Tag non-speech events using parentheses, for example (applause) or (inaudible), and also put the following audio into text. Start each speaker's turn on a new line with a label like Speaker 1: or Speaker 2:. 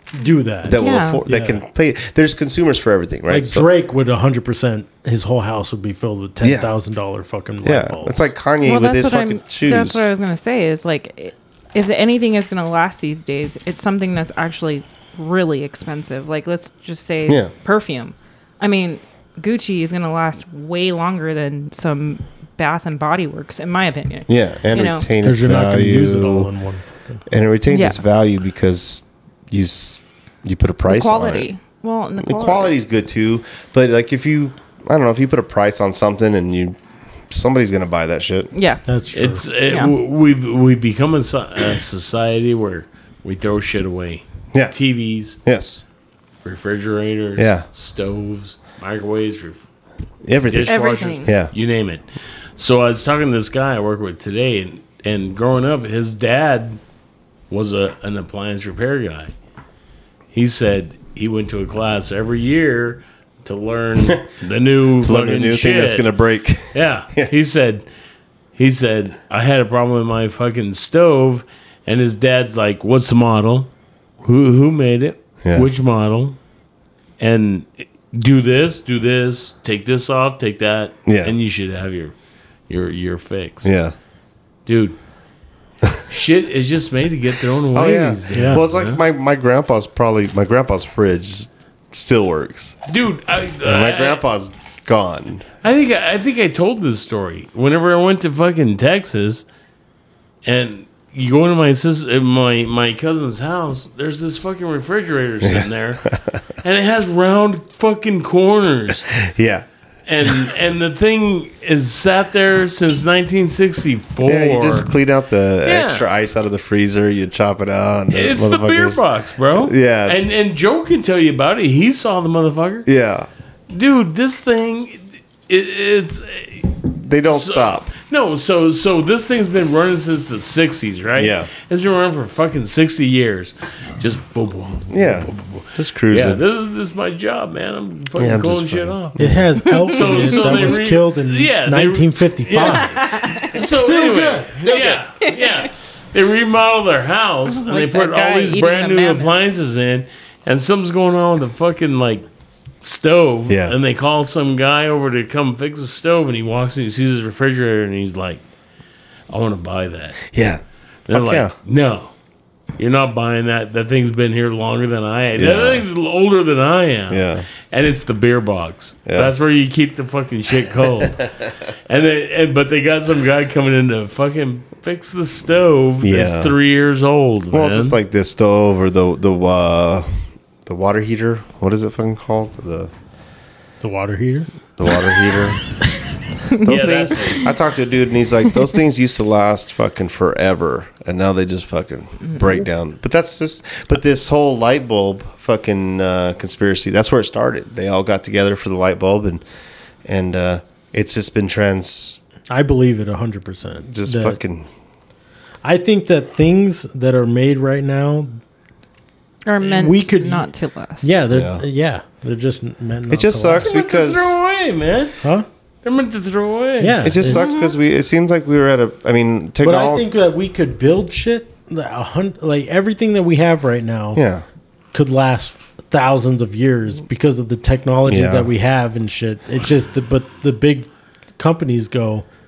Speaker 1: do that.
Speaker 2: that will
Speaker 3: Yeah.
Speaker 2: afford that
Speaker 1: Yeah.
Speaker 2: can pay. There's consumers for everything, right?
Speaker 1: like
Speaker 2: So-
Speaker 1: Drake would 100 percent his whole house would be filled with ten thousand dollar fucking light
Speaker 2: yeah,
Speaker 1: bulbs.
Speaker 2: it's like Kanye
Speaker 3: well,
Speaker 2: with
Speaker 3: that's
Speaker 2: his
Speaker 3: what
Speaker 2: fucking
Speaker 3: I'm.
Speaker 2: shoes.
Speaker 3: That's what I was gonna say. Is like, i- if anything is gonna last these days, it's something that's actually really expensive. Like, let's just say
Speaker 2: Yeah.
Speaker 3: perfume. I mean, Gucci is gonna last way longer than some Bath and Body Works, in my opinion.
Speaker 2: yeah, and
Speaker 3: You know.
Speaker 2: retain its
Speaker 1: because you're not going to
Speaker 2: value.
Speaker 1: use it all in one. Fucking.
Speaker 2: and it retains
Speaker 3: Yeah.
Speaker 2: its value because you s- you put a
Speaker 3: The
Speaker 2: price on it.
Speaker 3: quality. Well, and the
Speaker 2: The
Speaker 3: quality.
Speaker 2: quality's good too, but like if you, I don't know, if you put a price on something and you, somebody's gonna buy that shit.
Speaker 3: Yeah.
Speaker 1: That's true.
Speaker 4: It's it,
Speaker 3: Yeah.
Speaker 4: w we've we've become a, so- a society where we throw shit away.
Speaker 2: Yeah.
Speaker 4: TVs,
Speaker 2: Yes,
Speaker 4: refrigerators,
Speaker 2: Yeah.
Speaker 4: stoves, microwaves, ref-
Speaker 2: everything.
Speaker 4: dishwashers,
Speaker 3: Everything.
Speaker 2: Yeah.
Speaker 4: you name it. So I was talking to this guy I work with today, and and growing up, his dad was a an appliance repair guy. He said he went to a class every year
Speaker 2: (laughs)
Speaker 4: to learn the
Speaker 2: Learn
Speaker 4: new
Speaker 2: a
Speaker 4: fucking
Speaker 2: new
Speaker 4: shit.
Speaker 2: thing that's gonna break. (laughs)
Speaker 4: Yeah. He said he said I had a problem with my fucking stove and his dad's like, "What's the model? Who who made it?
Speaker 2: Yeah.
Speaker 4: Which model?" And do this, do this, take this off, take that,
Speaker 2: Yeah.
Speaker 4: and you should have your your your fix.
Speaker 2: Yeah.
Speaker 4: Dude, shit is just made to get thrown
Speaker 2: (laughs) Oh
Speaker 4: away.
Speaker 2: yeah.
Speaker 4: these days,
Speaker 2: Well, it's like
Speaker 4: huh?
Speaker 2: my my grandpa's probably my grandpa's fridge still works.
Speaker 4: dude, I,
Speaker 2: And my
Speaker 4: I-
Speaker 2: grandpa's gone.
Speaker 4: I think I think I told this story whenever I went to fucking Texas, and you go into my sis, uh, my my cousin's house. There's this fucking refrigerator sitting there, and it has round fucking corners,
Speaker 2: Yeah.
Speaker 4: and and the thing is sat there since 1964.
Speaker 2: Yeah, you just clean out the
Speaker 4: Yeah.
Speaker 2: extra ice out of the freezer. You chop it out. and
Speaker 4: it's the beer
Speaker 2: motherfuckers-
Speaker 4: box, bro.
Speaker 2: Yeah, it's-
Speaker 4: and and Joe can tell you about it. He saw the motherfucker,
Speaker 2: Yeah,
Speaker 4: dude. This thing, it, it's
Speaker 2: they don't stop.
Speaker 4: No, so so this thing's been running since the '60s, right?
Speaker 2: Yeah.
Speaker 4: it's been running for fucking sixty years. Just boom, boom. boom,
Speaker 2: Yeah,
Speaker 4: boom, boom, boom.
Speaker 2: just
Speaker 4: yeah.
Speaker 2: cruising.
Speaker 4: This is, this is my job, man. I'm fucking
Speaker 2: Yeah, I'm
Speaker 4: cooling
Speaker 2: just
Speaker 4: shit
Speaker 2: fucking-
Speaker 4: off.
Speaker 1: it has elk in it
Speaker 4: (laughs) so
Speaker 1: that
Speaker 4: they
Speaker 1: was
Speaker 4: re-
Speaker 1: killed in
Speaker 4: yeah, they-
Speaker 1: 1955.
Speaker 4: So
Speaker 1: Still
Speaker 4: anyway,
Speaker 1: good, (laughs)
Speaker 4: yeah, yeah. They remodeled their house and
Speaker 3: Like
Speaker 4: they put
Speaker 3: that guy
Speaker 4: all these
Speaker 3: eating
Speaker 4: brand
Speaker 3: the
Speaker 4: new
Speaker 3: mammoth.
Speaker 4: appliances in, and something's going on with the fucking like stove.
Speaker 2: Yeah.
Speaker 4: and they call some guy over to come fix the stove, and he walks in, he sees his refrigerator, and he's like, "I want to buy that."
Speaker 2: Yeah,
Speaker 4: They're
Speaker 2: Fuck
Speaker 4: like,
Speaker 2: yeah.
Speaker 4: no, you're not buying that. That thing's been here longer than I am.
Speaker 2: Yeah.
Speaker 4: That thing's older than I am.
Speaker 2: Yeah.
Speaker 4: And it's the beer box.
Speaker 2: Yeah.
Speaker 4: That's where you keep the fucking shit
Speaker 2: (laughs)
Speaker 4: cold. and, they, and but they got some guy coming in to fucking fix the stove
Speaker 2: Yeah.
Speaker 4: that's three years old.
Speaker 2: Well,
Speaker 4: man.
Speaker 2: it's just like the stove or the the uh, the water heater. What is it fucking called? The
Speaker 1: the water heater.
Speaker 2: the water heater. Those
Speaker 4: (laughs) Yeah, that's
Speaker 2: things. I talked to a dude and he's like, those things used to last fucking forever, and now they just
Speaker 4: Mm-hmm.
Speaker 2: fucking break down. But that's just. But this whole light bulb fucking uh, conspiracy. That's where it started. They all got together for the light bulb, and and uh, it's just been trans.
Speaker 1: I believe it 100. percent
Speaker 2: Just fucking.
Speaker 1: I think that things that are made right now,
Speaker 3: Or meant
Speaker 1: We could-
Speaker 3: not to last.
Speaker 1: yeah, they're yeah, they're just meant. not
Speaker 2: It just
Speaker 1: to last.
Speaker 2: sucks
Speaker 4: They're meant to
Speaker 2: because.
Speaker 4: throw away, man.
Speaker 1: huh?
Speaker 4: They're meant to throw away.
Speaker 1: Yeah,
Speaker 2: It just sucks because we. It seems like we were at a. I mean,
Speaker 1: But I
Speaker 2: technology.
Speaker 1: think that we could build shit. that A hundred, like everything that we have right now,
Speaker 2: Yeah.
Speaker 1: could last thousands of years because of the technology
Speaker 2: Yeah.
Speaker 1: that we have and shit. It's just the, but the big companies go,